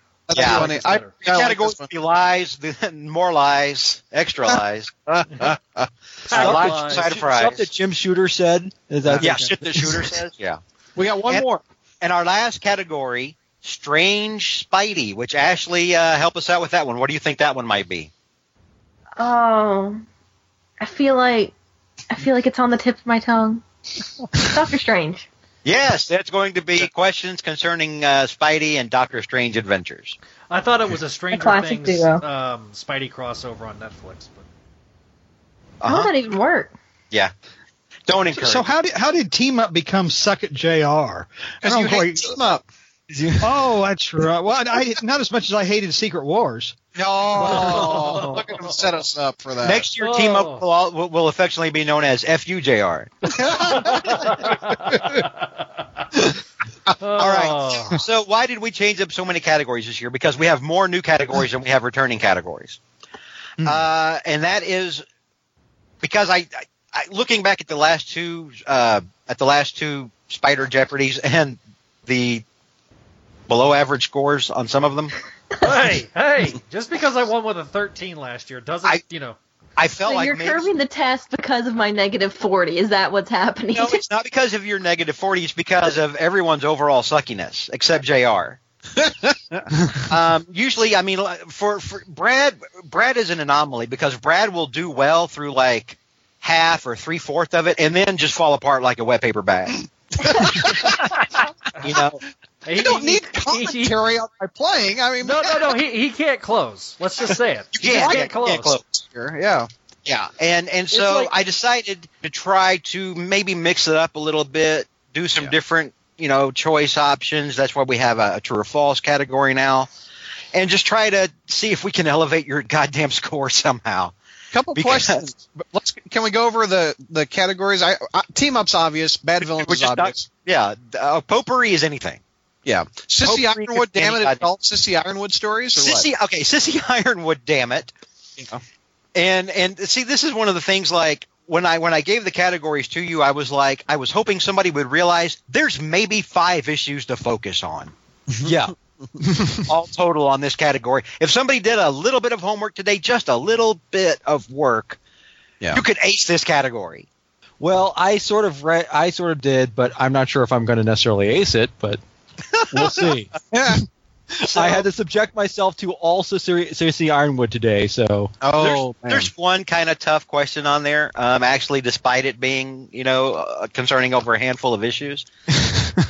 that's Yeah. funny. It's I, better. The I like categories this one. would be lies, the- more lies, extra lies, lies, side of Stuff that fries. Jim Shooter said. Is that Yeah, shit the shooter says. Yeah. we got one And- more. And our last category, strange Spidey, which Ashley uh, help us out with that one. What do you think that one might be? Oh, I feel like I feel like it's on the tip of my tongue. Doctor Strange. Yes, that's going to be questions concerning uh, Spidey and Doctor Strange adventures. I thought it was a Stranger classic Things duo. um, Spidey crossover on Netflix. But How would that even work? Don't encourage. So how did how did team up become suck at Jr? I Because you don't hate quite- team up. oh, that's right. Well, I not as much as I hated Secret Wars. No, look at him set us up for that. Next year, team Oh. up will, all, will- will affectionately be known as FUJR. all right, So why did we change up so many categories this year? Because we have more new categories than we have returning categories, uh, and that is because I, I, I looking back at the last two uh, at the last two Spider Jeopardies and the below average scores on some of them. hey, hey! Just because I won with a 13 last year doesn't, I- you know? I felt So like you're maybe- curving the test because of my negative forty. Is that what's happening? No, it's not because of your negative 40. It's because of everyone's overall suckiness, except JR. um, usually, I mean, li- for, for Brad, Brad is an anomaly because Brad will do well through like half or three fourth of it and then just fall apart like a wet paper bag. you know, I don't need commentary on my playing. I mean, No, no, no. He, he can't close. Let's just say it. He Yeah, just yeah, can't close. can't close. here, yeah. Yeah, and and so like- I decided to try to maybe mix it up a little bit, do some different you know choice options. That's why we have a, a true or false category now, and just try to see if we can elevate your goddamn score somehow. Couple Because- questions. But Let's can we go over the the categories? I, I team up's obvious. Bad villains Which is is not- obvious. Yeah, uh, potpourri is anything. yeah. Sissy Potpourri Ironwood. could be Damn it! anybody. Adult Sissy Ironwood stories. Or Sissy, okay, Sissy Ironwood, damn it. And and see, this is one of the things like when I when I gave the categories to you, I was like, I was hoping somebody would realize there's maybe five issues to focus on. Yeah. all total on this category. If somebody did a little bit of homework today, just a little bit of work, Yeah. You could ace this category. Well, I sort of re- I sort of did, but I'm not sure if I'm going to necessarily ace it. But we'll see. I had to subject myself to also Cer- Cersei Ironwood today, so Oh, there's, there's one kind of tough question on there. Um, actually, despite it being you know uh, concerning over a handful of issues,